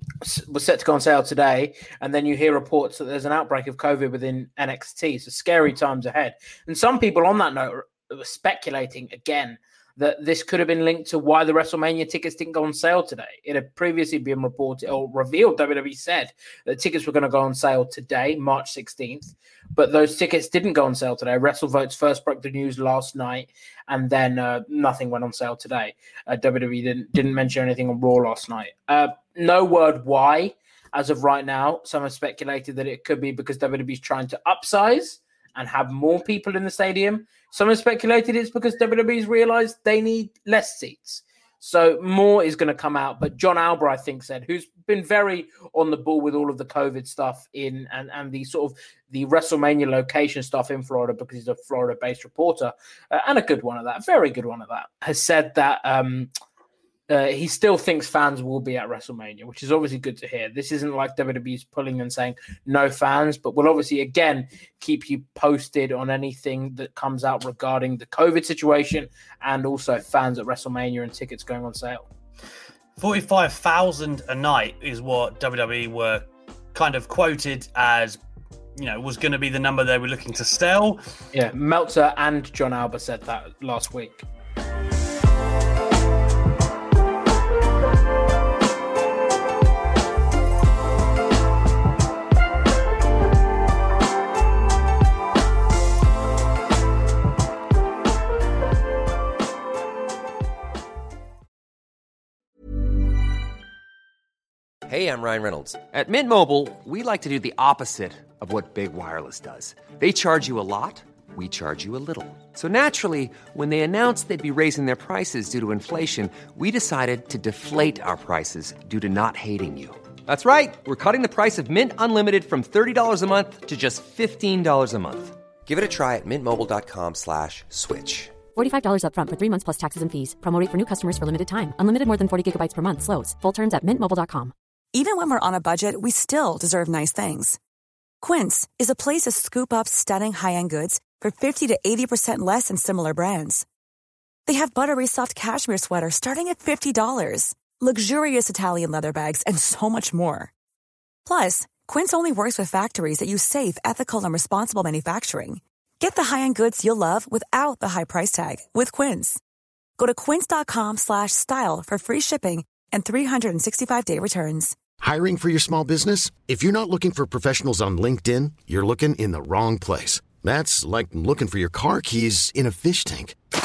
was set to go on sale today, and then you hear reports that there's an outbreak of COVID within NXT. So scary times ahead. And some people on that note were speculating again that this could have been linked to why the WrestleMania tickets didn't go on sale today. It had previously been reported or revealed, WWE said that tickets were going to go on sale today, March 16th, but those tickets didn't go on sale today. WrestleVotes first broke the news last night, and then uh, nothing went on sale today. Uh, WWE didn't, didn't mention anything on Raw last night. Uh, no word why as of right now. Some have speculated that it could be because WWE is trying to upsize and have more people in the stadium. Some have speculated it's because WWE's realized they need less seats. So more is going to come out. But Jon Alba, I think, said, who's been very on the ball with all of the COVID stuff in and, and the sort of the WrestleMania location stuff in Florida because he's a Florida based reporter uh, and a good one at that, very good one at that, has said that um, uh, he still thinks fans will be at WrestleMania, which is obviously good to hear. This isn't like WWE's pulling and saying no fans, but we'll obviously again keep you posted on anything that comes out regarding the COVID situation and also fans at WrestleMania and tickets going on sale. Forty-five thousand a night is what WWE were kind of quoted as. You know, was going to be the number they were looking to sell. Yeah, Meltzer and Jon Alba said that last week. Hey, I'm Ryan Reynolds. At Mint Mobile, we like to do the opposite of what Big Wireless does. They charge you a lot, we charge you a little. So naturally, when they announced they'd be raising their prices due to inflation, we decided to deflate our prices due to not hating you. That's right. We're cutting the price of Mint Unlimited from $30 a month to just $15 a month. Give it a try at mintmobile.com slash switch. $45 upfront for three months plus taxes and fees. Promo rate for new customers for limited time. Unlimited more than 40 gigabytes per month. Slows. Full terms at mintmobile.com. Even when we're on a budget, we still deserve nice things. Quince is a place to scoop up stunning high-end goods for 50 to 80% less than similar brands. They have buttery soft cashmere sweaters starting at $50, luxurious Italian leather bags, and so much more. Plus, Quince only works with factories that use safe, ethical, and responsible manufacturing. Get the high-end goods you'll love without the high price tag with Quince. Go to quince.com slash style for free shipping and 365-day returns. Hiring for your small business? If you're not looking for professionals on LinkedIn, you're looking in the wrong place. That's like looking for your car keys in a fish tank.